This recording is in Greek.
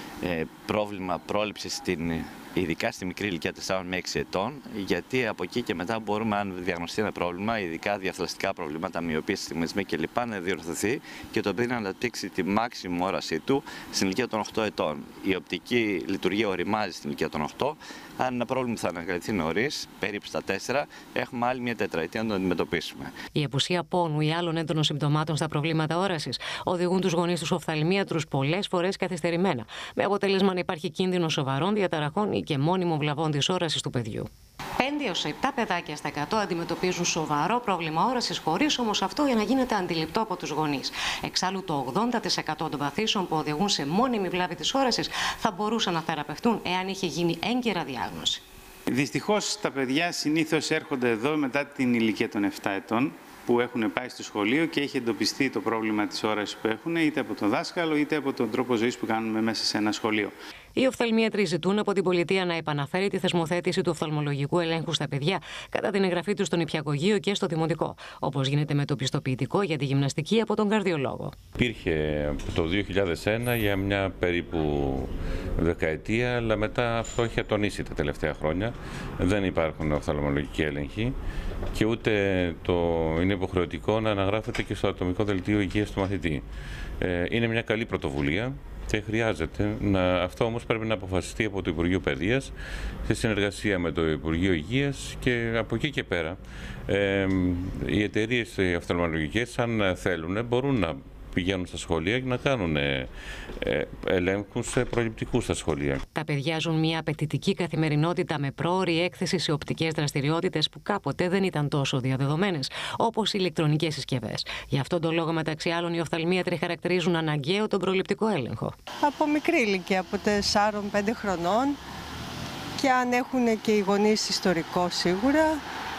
ε, πρόβλημα πρόληψης στην ειδικά στη μικρή ηλικία 4 με 6 ετών, γιατί από εκεί και μετά μπορούμε, αν διαγνωστεί ένα πρόβλημα, ειδικά διαφθαστικά προβλήματα, μοιοπίες, στιγμισμοί κλπ., να διορθωθεί και το παιδί να αναπτύξει τη μάξιμη όρασή του στην ηλικία των 8 ετών. Η οπτική λειτουργία οριμάζει στην ηλικία των 8. Αν ένα πρόβλημα θα ανακαλυφθεί νωρίς, περίπου στα 4, έχουμε άλλη μια τετραετία να το αντιμετωπίσουμε. Η απουσία πόνου ή άλλων έντονων συμπτωμάτων στα προβλήματα όρασης οδηγούν τους γονείς τους οφθαλμίατρους πολλές φορές καθυστερημένα, με αποτέλεσμα να υπάρχει κίνδυνος σοβαρών διαταραχών ή και μόνιμων βλαβών της όρασης του παιδιού. 5 έω 7 παιδάκια στα 100 αντιμετωπίζουν σοβαρό πρόβλημα όρασης, χωρίς όμως αυτό για να γίνεται αντιληπτό από τους γονείς. Εξάλλου, το 80% των παθήσεων που οδηγούν σε μόνιμη βλάβη της όρασης θα μπορούσαν να θεραπευτούν εάν είχε γίνει έγκαιρα διάγνωση. Δυστυχώς, τα παιδιά συνήθως έρχονται εδώ μετά την ηλικία των 7 ετών που έχουν πάει στο σχολείο και έχει εντοπιστεί το πρόβλημα της όρασης που έχουν είτε από τον δάσκαλο είτε από τον τρόπο ζωής που κάνουμε μέσα σε ένα σχολείο. Οι οφθαλμίατροι ζητούν από την πολιτεία να επαναφέρει τη θεσμοθέτηση του οφθαλμολογικού ελέγχου στα παιδιά κατά την εγγραφή τους στον Υπηαγωγείο και στο Δημοτικό, όπως γίνεται με το πιστοποιητικό για τη γυμναστική από τον καρδιολόγο. Υπήρχε το 2001 για μια περίπου δεκαετία, αλλά μετά αυτό έχει ατονίσει τα τελευταία χρόνια. Δεν υπάρχουν οφθαλμολογικοί έλεγχοι και ούτε το είναι υποχρεωτικό να αναγράφεται και στο ατομικό δελτίο υγείας του μαθητή. Ε, είναι μια καλή πρωτοβουλία και χρειάζεται. Να, αυτό όμως πρέπει να αποφασιστεί από το Υπουργείο Παιδείας σε συνεργασία με το Υπουργείο Υγείας και από εκεί και πέρα ε, οι εταιρείες οφθαλμολογικές αν θέλουν μπορούν να πηγαίνουν στα σχολεία και να κάνουν ε, ελέγχου προληπτικούς στα σχολεία. Τα παιδιά ζουν μια απαιτητική καθημερινότητα με πρόορη έκθεση σε οπτικές δραστηριότητες που κάποτε δεν ήταν τόσο διαδεδομένες, όπως οι ηλεκτρονικές συσκευές. Γι' αυτόν τον λόγο, μεταξύ άλλων, οι οφθαλμίατροι χαρακτηρίζουν αναγκαίο τον προληπτικό έλεγχο. Από μικρή ηλικία, από 4-5 χρονών και αν έχουν και οι γονείς ιστορικό σίγουρα.